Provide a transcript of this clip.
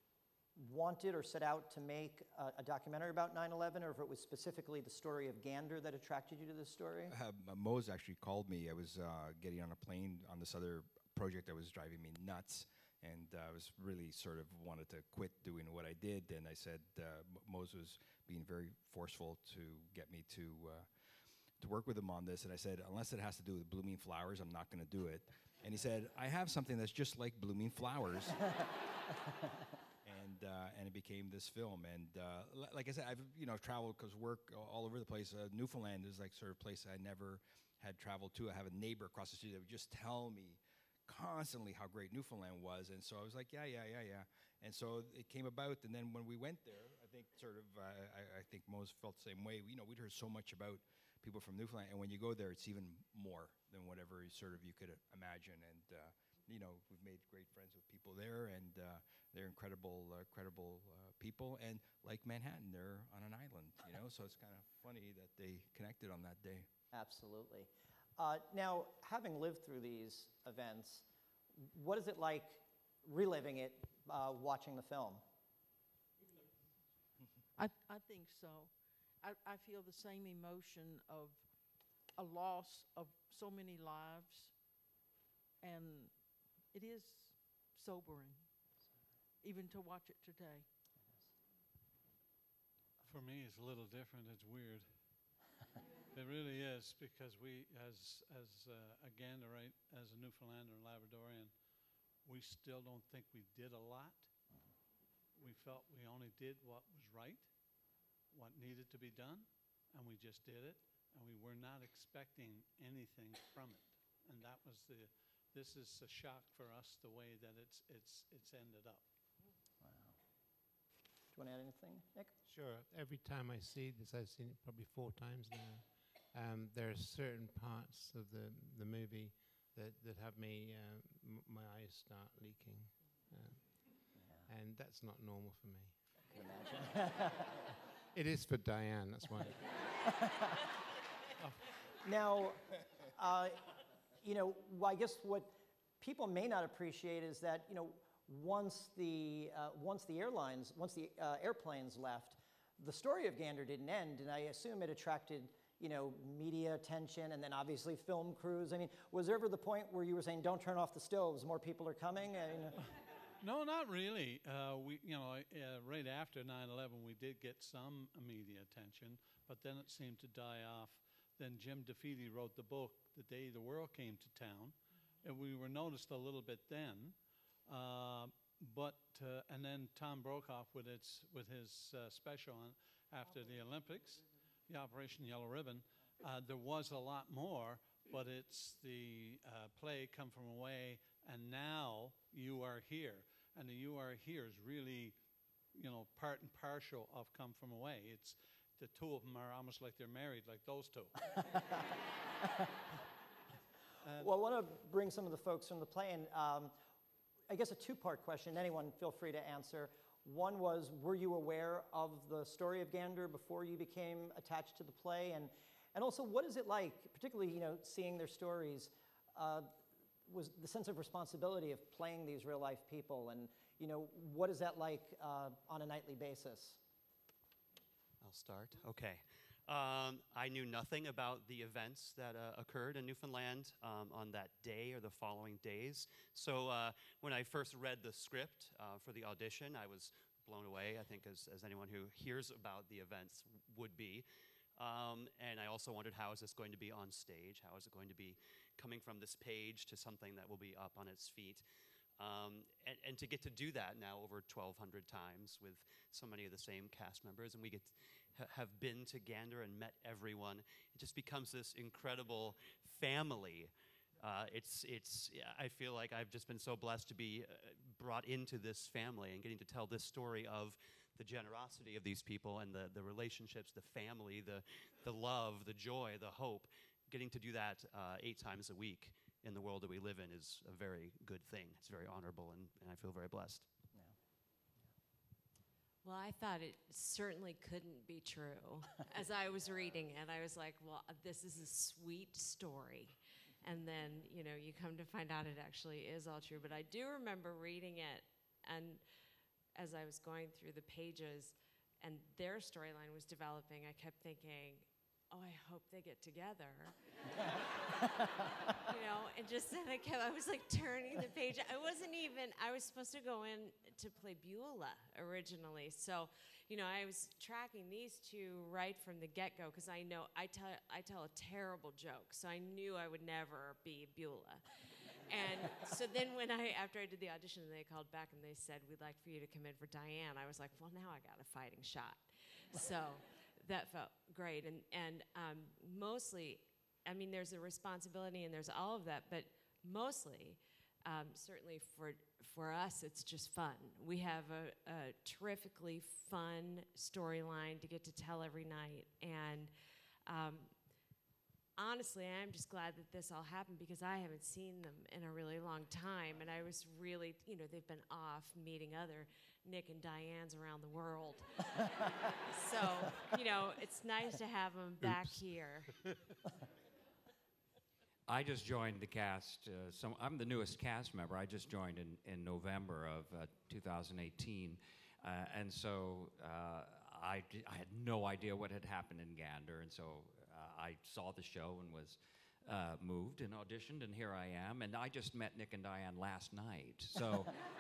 wanted or set out to make a, a documentary about 9-11 or if it was specifically the story of gander that attracted you to this story uh, Moze actually called me i was uh, getting on a plane on this other project that was driving me nuts and uh, I was really sort of wanted to quit doing what I did. And I said uh, Moze was being very forceful to get me to uh, to work with him on this. And I said, unless it has to do with blooming flowers, I'm not going to do it. And he said, I have something that's just like blooming flowers. and uh, and it became this film. And uh, like I said, I've you know traveled because work all over the place. Uh, Newfoundland is like sort of place I never had traveled to. I have a neighbor across the street that would just tell me constantly how great Newfoundland was, and so I was like, yeah, yeah, yeah, yeah. And so it came about, and then when we went there, I think sort of, uh, I, I, think Moze felt the same way. You know, we'd heard so much about people from Newfoundland, and when you go there, it's even more than whatever sort of you could imagine. And uh, you know, we've made great friends with people there, and uh, they're incredible, uh, credible uh, people. And like Manhattan, they're on an island, you know, so it's kind of funny that they connected on that day. Absolutely. Uh, now, having lived through these events, what is it like reliving it, uh, watching the film? I, I think so. I, I feel the same emotion of a loss of so many lives and it is sobering, even to watch it today. For me, it's a little different. It's weird. it really is because we, as as uh, a Ganderite, as a Newfoundlander and Labradorian, we still don't think we did a lot. We felt we only did what was right, what needed to be done, and we just did it. And we were not expecting anything from it. And that was the this is a shock for us the way that it's, it's, it's ended up. Wow. Do you want to add anything, Nick? Sure. Every time I see this, I've seen it probably four times now. Um, there are certain parts of the, the movie that, that have me, uh, m- my eyes start leaking. Uh, yeah. And that's not normal for me. I can imagine. it is for Diane, that's why. Now, uh, you know, well, I guess what people may not appreciate is that, you know, once the, uh, once the airlines, once the uh, airplanes left, the story of Gander didn't end, and I assume it attracted, you know, media attention and then obviously film crews. I mean, was there ever the point where you were saying, don't turn off the stoves, more people are coming? Uh, you know? No, not really. Uh, we, you know, uh, right after 9/11, we did get some media attention, but then it seemed to die off. Then Jim DeFede wrote the book, "The Day the World Came to Town," and we were noticed a little bit then. Uh, but uh, and then Tom Brokaw with its with his uh, special on after the Olympics, the Operation Yellow Ribbon. Uh, there was a lot more, but it's the uh, play Come From Away, and now you are here, and the you are here is really, you know, part and partial of Come From Away. It's the two of them are almost like they're married, like those two. Well, I want to bring some of the folks from the play in. Um, I guess a two-part question. Anyone, feel free to answer. One was, were you aware of the story of Gander before you became attached to the play? And, and also, what is it like, particularly, you know, seeing their stories, uh, was the sense of responsibility of playing these real-life people? And, you know, what is that like uh, on a nightly basis? I'll start. Okay. Um, I knew nothing about the events that uh, occurred in Newfoundland um, on that day or the following days. So uh, when I first read the script uh, for the audition, I was blown away, I think, as, as anyone who hears about the events would be. Um, and I also wondered how is this going to be on stage? How is it going to be coming from this page to something that will be up on its feet? Um, and, and, to get to do that now over 1,200 times with so many of the same cast members, and we get have been to Gander and met everyone, it just becomes this incredible family. Uh, it's, it's, I feel like I've just been so blessed to be uh, brought into this family and getting to tell this story of the generosity of these people and the, the relationships, the family, the, the love, the joy, the hope. Getting to do that uh, eight times a week in the world that we live in is a very good thing. It's very honorable, and, and I feel very blessed. Well, I thought it certainly couldn't be true. As I was reading it, I was like, well, this is a sweet story. And then, you know, you come to find out it actually is all true. But I do remember reading it, and as I was going through the pages and their storyline was developing, I kept thinking, oh, I hope they get together. you know, and just then I kept, I was like turning the page. I wasn't even, I was supposed to go in to play Beulah originally. So, you know, I was tracking these two right from the get go because I know I tell, I tell a terrible joke. So I knew I would never be Beulah. And so then when I, after I did the audition, they called back and they said, we'd like for you to come in for Diane. I was like, well, now I got a fighting shot. So that felt great. And, and um, mostly, I mean, there's a responsibility and there's all of that, but mostly, um, certainly for, for us, it's just fun. We have a, a terrifically fun storyline to get to tell every night. And um, honestly, I'm just glad that this all happened because I haven't seen them in a really long time. And I was really, you know, they've been off meeting other Nick and Diane's around the world. so, you know, it's nice to have them back here. I just joined the cast. Uh, so I'm the newest cast member. I just joined in, in November of uh, 2018. Uh, and so uh, I, d- I had no idea what had happened in Gander. And so I saw the show and was uh, moved and auditioned, and here I am. And I just met Nick and Diane last night. So